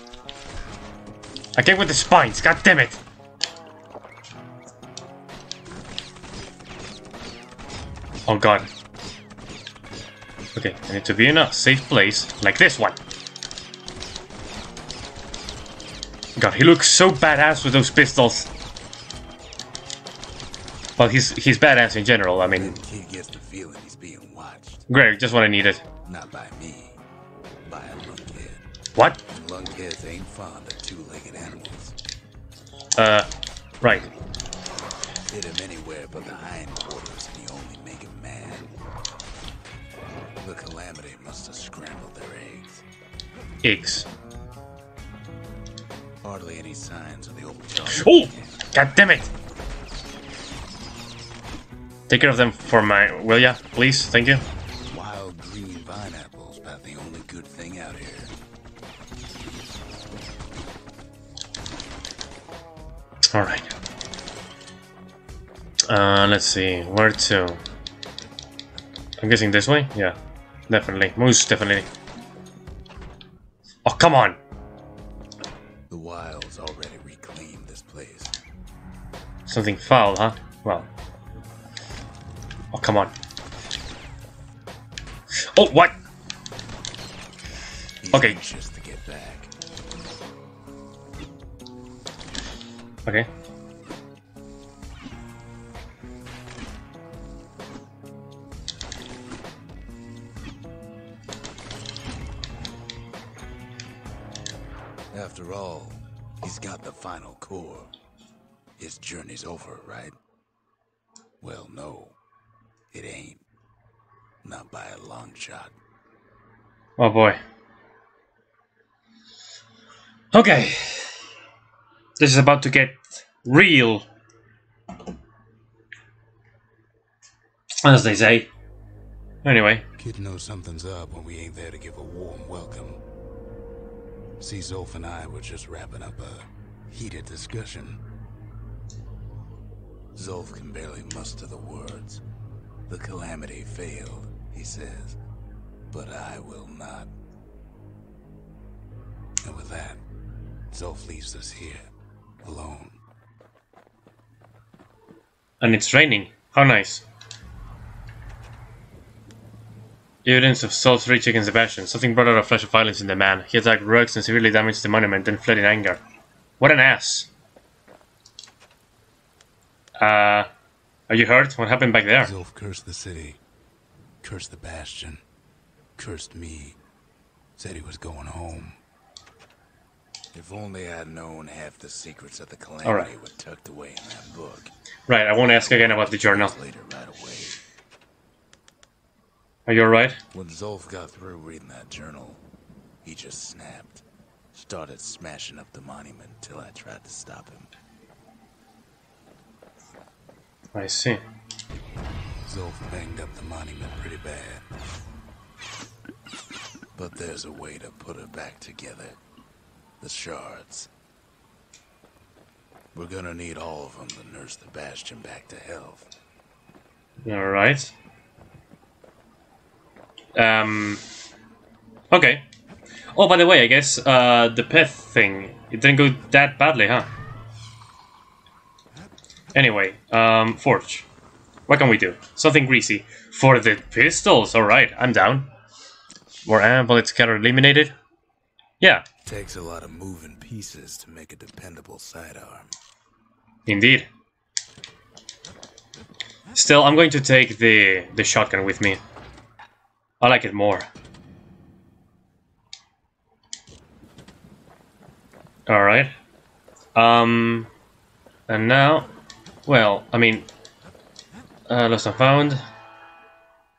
I get with the spines, god damn it! Oh god. Okay, I need to be in a safe place, like this one. God, he looks so badass with those pistols. Well, he's he's badass in general, I mean, kid gets the feeling he's being watched. great, just what I needed. Not by me. By a lunkhead. What? Lunkheads ain't fond of two-legged animals. Uh, right. Hit him anywhere but the hindquarters Eggs. Hardly any signs of the overcharge. Oh! God damn it! Take care of them for my... Will ya? Please? Thank you. Wild green vine apples about the only good thing out here. Alright. Uh, let's see. Where to? I'm guessing this way? Yeah. Definitely. Most definitely. Oh, come on! The wilds already reclaimed this place. Something foul, huh? Well. Oh, come on. Oh, what? He's Okay. anxious to get back. Okay. After all, he's got the final core. His journey's over, right? Well, no. It ain't. Not by a long shot. Oh boy. Okay. This is about to get real. As they say. Anyway, Kid knows something's up when we ain't there to give a warm welcome. See, Zulf and I were just wrapping up a heated discussion. Zulf can barely muster the words. The calamity failed, he says. But I will not. And with that, Zulf leaves us here, alone. and it's raining. How nice. Evidence of Saul's reaching Sebastian. Something brought out a flash of violence in the man. He attacked Rucks and severely damaged the monument, then fled in anger. What an ass. Uh, are you hurt? What happened back there? Zulf cursed the city, cursed the bastion, cursed me. Said he was going home. If only I'd known half the secrets of the calamity Alright. were tucked away in that book. Right, I won't ask again about the journal. Later, right away. Are you alright? When Zulf got through reading that journal, he just snapped. Started smashing up the monument till I tried to stop him. I see. Zulf banged up the monument pretty bad. But there's a way to put it back together. The shards. We're gonna need all of them to nurse the Bastion back to health. Alright. Um. Okay. Oh, by the way, I guess uh, the pet thing it didn't go that badly, huh? Anyway, um, Forge. What can we do? Something greasy. For the pistols, alright, I'm down. More ammo, bullets scattered eliminated. Yeah, Takes a lot of moving pieces to make a dependable sidearm. indeed. Still, I'm going to take the, the shotgun with me. I like it more. Alright. Um, and now, well, I mean, uh, lost and found.